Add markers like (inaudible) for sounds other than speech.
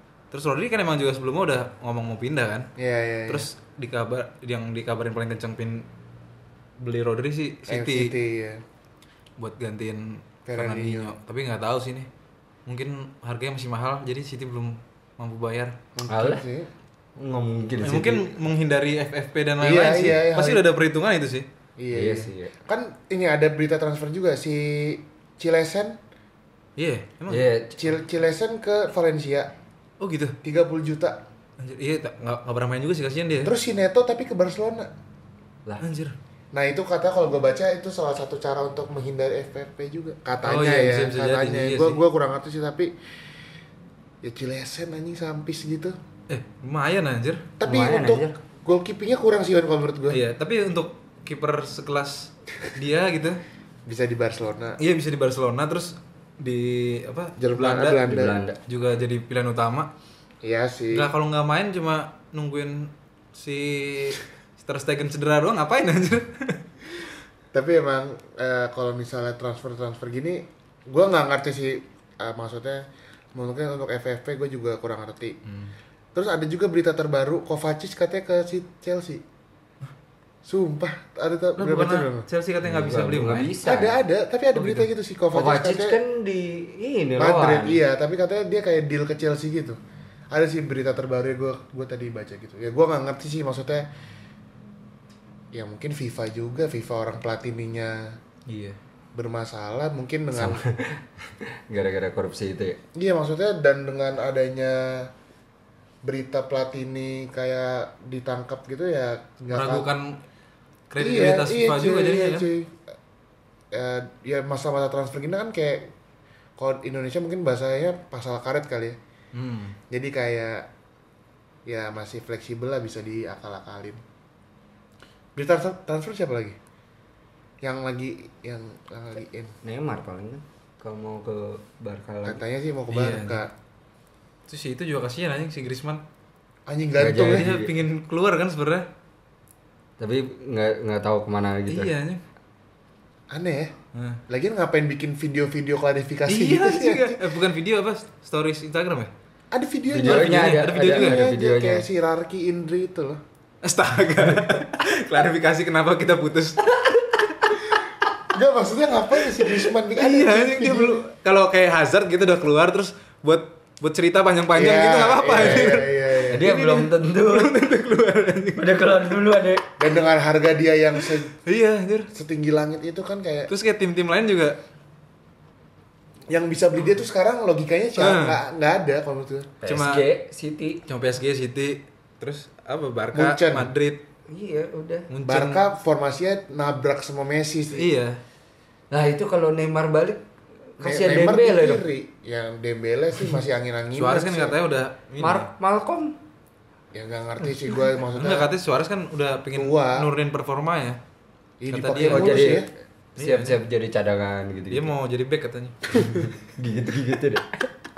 Terus Rodri kan emang juga sebelumnya udah ngomong mau pindah kan. Iya iya. iya. Terus dikabar yang dikabarin paling kenceng pin beli Rodri sih Eh, City City ya. buat gantiin Fernandinho. Fernandinho. Tapi nggak tahu sih nih. Mungkin harganya masih mahal jadi City belum mampu bayar. Mungkin Alah. sih. Nggak mungkin Eh, sih. mungkin menghindari FFP dan Iya, lain-lain sih. iya, iya. Pasti udah ada perhitungan itu sih. Iya, Iya iya. sih, iya. Kan ini ada berita transfer juga si Cilesen, Iya, emang. Iya. Cil Cilesen ke Valencia Oh gitu. 30 juta. Anjir, iya tak- nggak nggak pernah main juga sih kasihan dia. Terus si Neto tapi ke Barcelona. Lah. Anjir. Nah itu kata kalau gue baca itu salah satu cara untuk menghindari FFP juga katanya Oh, iya, ya bisa- bisa jadi, katanya iya gue sih. gua kurang ngerti sih tapi ya cilesen anjing sampis gitu Eh, lumayan anjir. tapi Lumayan, untuk anjir. goalkeepingnya kurang sih Wan, kalau menurut gue Iya, tapi untuk kiper sekelas dia gitu. bisa di Barcelona Iya bisa di Barcelona terus di apa? Jerman Belanda Di Belanda, Belanda. juga jadi pilihan utama. iya sih Nggak kalau nggak main cuma nungguin si Ter Stegen cedera doang ngapain anjir? tapi emang eh, kalau misalnya transfer transfer gini gue nggak ngerti sih eh, maksudnya mungkin untuk FFP gue juga kurang ngerti Hmm. terus ada juga berita terbaru Kovacic katanya ke si Chelsea sumpah ada ta- Lah, udah baca bukannya belum lo? Chelsea katanya nggak bisa beli Nggak pemain. bisa. ada ada tapi ada berita gitu si Kovacic, Oh, Kovacic katanya kan di ini Madrid lawan. iya tapi katanya dia kayak deal ke Chelsea gitu ada sih berita terbaru gue gue tadi baca gitu ya gue nggak ngerti sih maksudnya ya mungkin FIFA juga FIFA orang platininya Iya. bermasalah mungkin dengan (laughs) Gara-gara korupsi itu ya. (laughs) iya maksudnya dan dengan adanya berita Platini kayak ditangkap gitu ya nggak iya, Meragukan kredibilitas FIFA juga jadi jadinya kan. ya masa-masa transfer gini kan kayak kalau di Indonesia mungkin bahasanya pasal karet kali ya. Hmm. Jadi kayak ya masih fleksibel lah bisa diakal-akalin. Berita transfer, transfer siapa lagi? Yang lagi yang, yang lagi in. Neymar paling kan. Kalau mau ke Barca lagi. Katanya sih mau ke Iya, Barca. Terus si itu juga kasihan anjing si Griezmann. Anjing Nggak gantung jadi. ya. Dia pingin keluar kan sebenarnya. Tapi nggak nggak tahu kemana gitu. Iya anjing. Aneh ya. Nah. Lagian ngapain bikin video-video klarifikasi Iya gitu sih? juga. Eh, bukan video apa stories Instagram ya? Ada videonya. Videonya ada, Ada videonya, Ada ada, ada videonya. Kayak si Rarki Indri itu loh. Astaga. (laughs) Klarifikasi kenapa kita putus. Enggak maksudnya ngapain si Griezmann nih? Ada iya, di anjing, dia video. belum kalau kayak Hazard gitu udah keluar terus buat buat cerita panjang-panjang Iya, gitu nggak apa-apa. iya, anjing. Iya, iya, iya. Eh, Dia belum (laughs) tentu. (laughs) Udah keluar dulu ada. Dan dengan harga dia yang se- Iya, anjir. setinggi langit itu kan kayak Terus kayak tim-tim lain juga yang bisa beli dia tuh sekarang logikanya siapa? Ah. Nggak- Nggak ada kalau menurut gue. Cuma- PSG, City. cuma PSG, City, terus apa Barca, Munchen. Madrid, Iya, udah. Munchen. Barca formasinya nabrak sama Messi sih. Iya. Nah, itu kalau Neymar balik kasihan Neymar di Dembele dong. kiri. Yang Dembele sih masih angin-angin. Suarez kan katanya udah ini. Mark nah. Malcolm. Ya nggak ngerti sih gue maksudnya. Enggak katanya Suarez kan udah pengen Tua. nurunin performa ya. Iya, kata dipakai dia, Oh, mulu sih ya. jadi siap-siap jadi cadangan gitu. (laughs) Dia mau jadi back katanya. (laughs) Gigit-gigit deh.